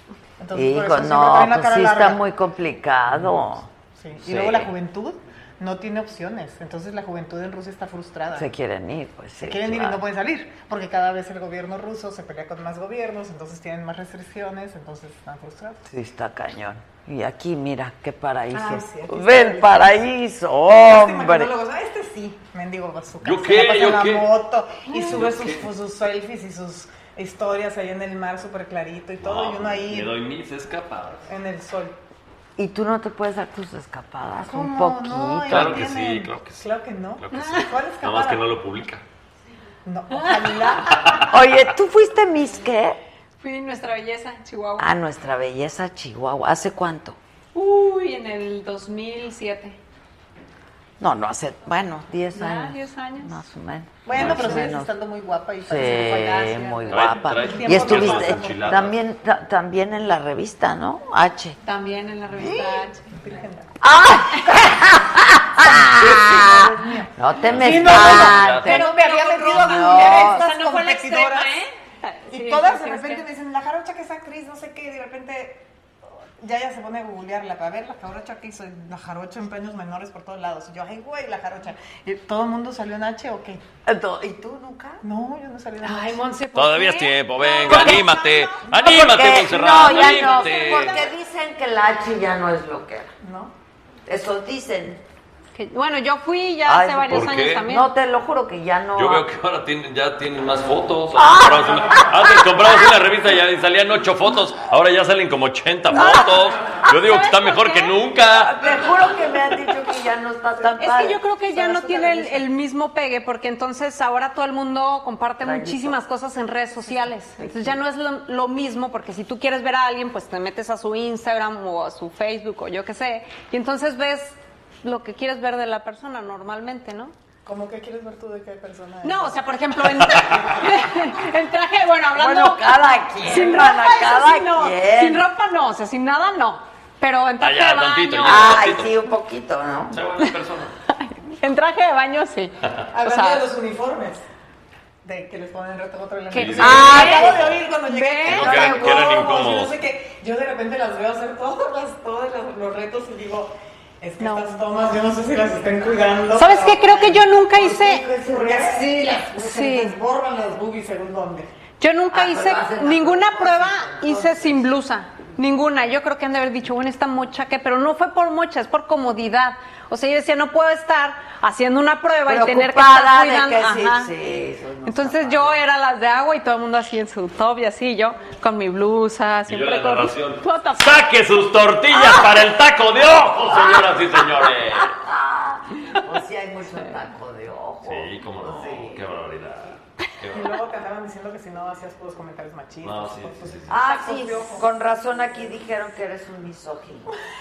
Entonces, por Hijo, eso siempre no, traen la pues cara sí está larga. muy complicado. Sí. Y Sí. luego la juventud no tiene opciones. Entonces la juventud en Rusia está frustrada. Se quieren ir, pues sí. Se quieren ir y claro. no pueden salir, porque cada vez el gobierno ruso se pelea con más gobiernos, entonces tienen más restricciones, entonces están frustrados. Sí, está cañón. Y aquí, mira, qué paraíso. Ay, Ah, sí, aquí Ve está el el- paraíso, Lástima que hombre. no lo gozan. este sí, mendigo por su casa. ¿Yo qué? se la pasa en ¿Yo la qué? Mm, moto y ¿Yo sube qué? sus, sus selfies y sus historias ahí en el mar súper clarito y todo, y Le uno ahí doy mis escapadas. en el sol. ¿Y tú no te puedes dar tus escapadas? Un ¿Cómo? poquito. No, ahí Claro lo que sí, tienen. claro que sí. Claro que no. Claro que sí. Nada ¿Cuál más escapada? que no lo publica. No, ojalá. Oye, ¿tú fuiste Miss qué? Fui nuestra belleza, Chihuahua. A nuestra belleza Chihuahua. ¿Hace cuánto? Uy, en el 2007. No, no hace, bueno, 10 Ah, años. 10 años. Más o menos. Bueno, más pero o sigues menos. estando muy guapa y parece que Sí, fallaste. muy Trae- guapa. trae y tiempo de estuviste sus enchiladas. también, ta- también en la revista, ¿no? H. También en la revista H. Virgen. No te me Sí, no, no, no. espantes. Pero me había metido Roma, con no. mujeres, O sea, estas no fue la extrema, competidoras. ¿eh? Y Sí, todas sí, de sí, es repente que- me dicen, la jarocha que es actriz, no sé qué, y de repente ya ya se pone a googlearla para ver la jarocha que hizo, y la jarocha en premios menores por todos lados. Y yo, ay, güey, la jarocha. ¿Y todo el mundo salió en H o qué? Ento- ¿Y tú nunca? No, yo no salí en H. Ay, Monse, ¿por Todavía es qué? tiempo, No, venga, no, anímate. no, no. Anímate, Porque- Monserrat, No, ya no. anímate. Porque dicen que la H ya no es lo que era. ¿No? Eso dicen. Que- Bueno, yo fui ya Ay, hace varios ¿por años qué? también. No, te lo juro que ya no. Yo veo que ahora tienen, ya tienen más fotos. Ah. Compramos una- antes comprabas una revista y ahí salían ocho fotos, ahora ya salen como 80 fotos. Yo digo que está Ah. ¿Sabes por mejor que qué? nunca. Te juro que me han dicho que ya no está tan Es padre. que yo creo que ya Sabes, no una tiene el, revista. el mismo pegue, porque entonces ahora todo el mundo comparte Rayito. muchísimas cosas en redes sociales. Entonces ya no es lo, lo mismo, porque si tú quieres ver a alguien, pues te metes a su Instagram o a su Facebook o yo qué sé, y entonces ves lo que quieres ver de la persona normalmente, ¿no? ¿Cómo que quieres ver tú de qué persona eres? No, o sea, por ejemplo, en, en traje, bueno, hablando... Bueno, cada quien, Sin ropa, mana, eso cada sí no. quien. Sin ropa no, o sea, sin nada no. Pero en traje Ah, ya, de baño... tantito, ya. Ay, sí, un poquito, ¿no? Soy buena persona. En traje de baño, sí. Hablando O sea, de los uniformes. De que les ponen reto otro elemento. ¿Qué? Sí. Ah, acabo de oír cuando llegué. ¿Ves? Que eran- que eran gorros, incómodos. No sé qué. Yo de repente las veo hacer todas las, todos los, los retos y digo, es que No. estas tomas yo no sé si las estén cuidando. ¿Sabes pero- qué? Creo que yo nunca Porque hice- es surreal. Sí, las Sí. se les borran las boobies según dónde. Yo nunca Ah, hice pero haces la ninguna prueba, prueba, sí, hice sin blusa. Ninguna. Yo creo que han de haber dicho, bueno, esta mocha que, pero no fue por mocha, es por comodidad. O sea, yo decía, no puedo estar haciendo una prueba y tener que Preocupada estar de cuidando. que sí, Ajá. sí, eso no Entonces está yo era las de agua y todo el mundo así en su top y así, yo con mi blusa, Y yo siempre la con- Ah. narración. Todo tapado. ¡Saque sus tortillas para el taco de ojo, Ah. señoras y señores! O sea, hay mucho taco de ojo. Sí, cómo no. Qué barbaridad. Qué Y barbaridad. luego te andaban diciendo que si no hacías puros comentarios machistas. No, sí, sí, sí, sí. Ah, sí, con razón aquí dijeron que eres un misógino.